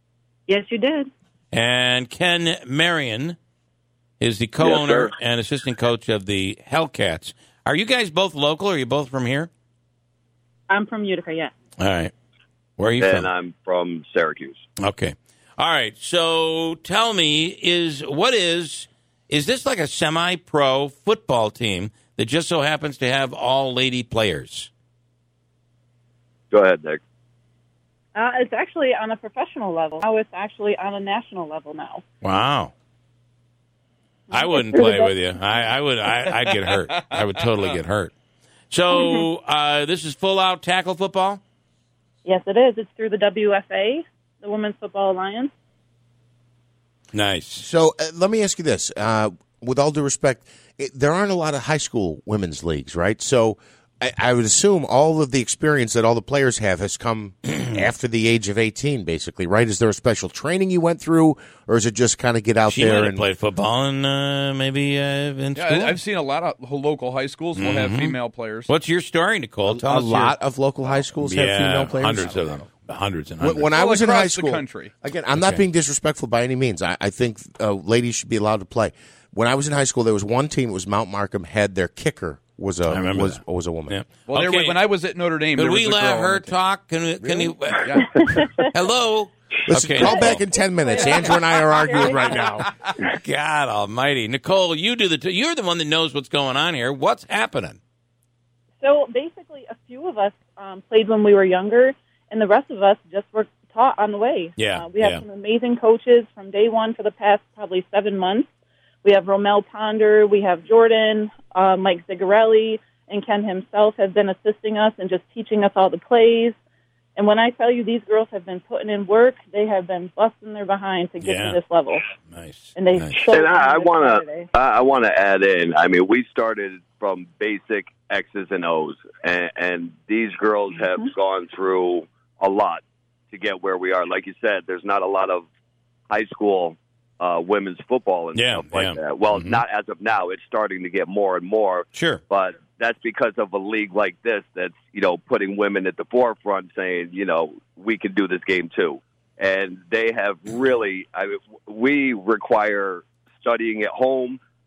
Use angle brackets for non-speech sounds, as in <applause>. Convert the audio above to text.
Yes, you did. And Ken Marion is the co owner Yes, sir. and assistant coach of the Hellcats. Are you guys both local? Are you both from here? I'm from Utica, yes. All right. Where are you and from? I'm from Syracuse. Okay. All right. So tell me, is what is is this like a semi-pro football team that just so happens to have all lady players? Go ahead, Nick. Uh, it's actually on a professional level. Now it's actually on a national level now. Wow. I wouldn't play with you. I, I would. I, I'd get hurt. I would totally get hurt. So uh, this is full-out tackle football. Yes, it is. It's through the WFA, the Women's Football Alliance. Nice. So uh, let me ask you this: uh, with all due respect, it, there aren't a lot of high school women's leagues, right? So I, I would assume all of the experience that all the players have <clears throat> has come after the age of eighteen, basically, right? Is there a special training you went through, or is it just kind of get out She there might have and played football in uh, maybe uh, in Yeah, school. Mm-hmm. I- I've seen a lot of local high schools will have female players. What's your story, Nicole? Tell a us your- lot of local high schools have yeah, female players? Hundreds of them. Hundreds and When, hundreds. when I Well, was in high across the school, country. again, I'm not being disrespectful by any means. I, I think uh, ladies should be allowed to play. When I was in high school, there was one team. It was Mount Markham. Had their kicker was a remember was that. was a woman. Yeah. Well, there Okay. was, when I was at Notre Dame, Could there was we a let girl her on the team. talk? Can we, can you? <laughs> hello. Listen, Okay, call Nicole. back in ten minutes. Andrew and <laughs> I are arguing right now. God Almighty, Nicole, you do the. T- you're the one that knows what's going on here. What's happening? So basically, a few of us um, played when we were younger, and the rest of us just were taught on the way. Yeah, Uh, we have yeah. some amazing coaches from day one for the past probably seven months. We have Romel Ponder, we have Jordan, uh, Mike Zigarelli, and Ken himself have been assisting us and just teaching us all the plays. And when I tell you these girls have been putting in work, they have been busting their behind to get Yeah. to this level. Nice. And they nice. showed and on I, I this want Saturday. to I want to add in. I mean, we started from basic X's and O's, and, and these girls have gone through a lot to get where we are. Like you said, there's not a lot of high school uh, women's football and Yeah, stuff like yeah. that. Well, Mhm. not as of now. It's starting to get more and more, Sure. but that's because of a league like this that's you know putting women at the forefront, saying you know we can do this game too, and they have really. I mean, we require studying at home,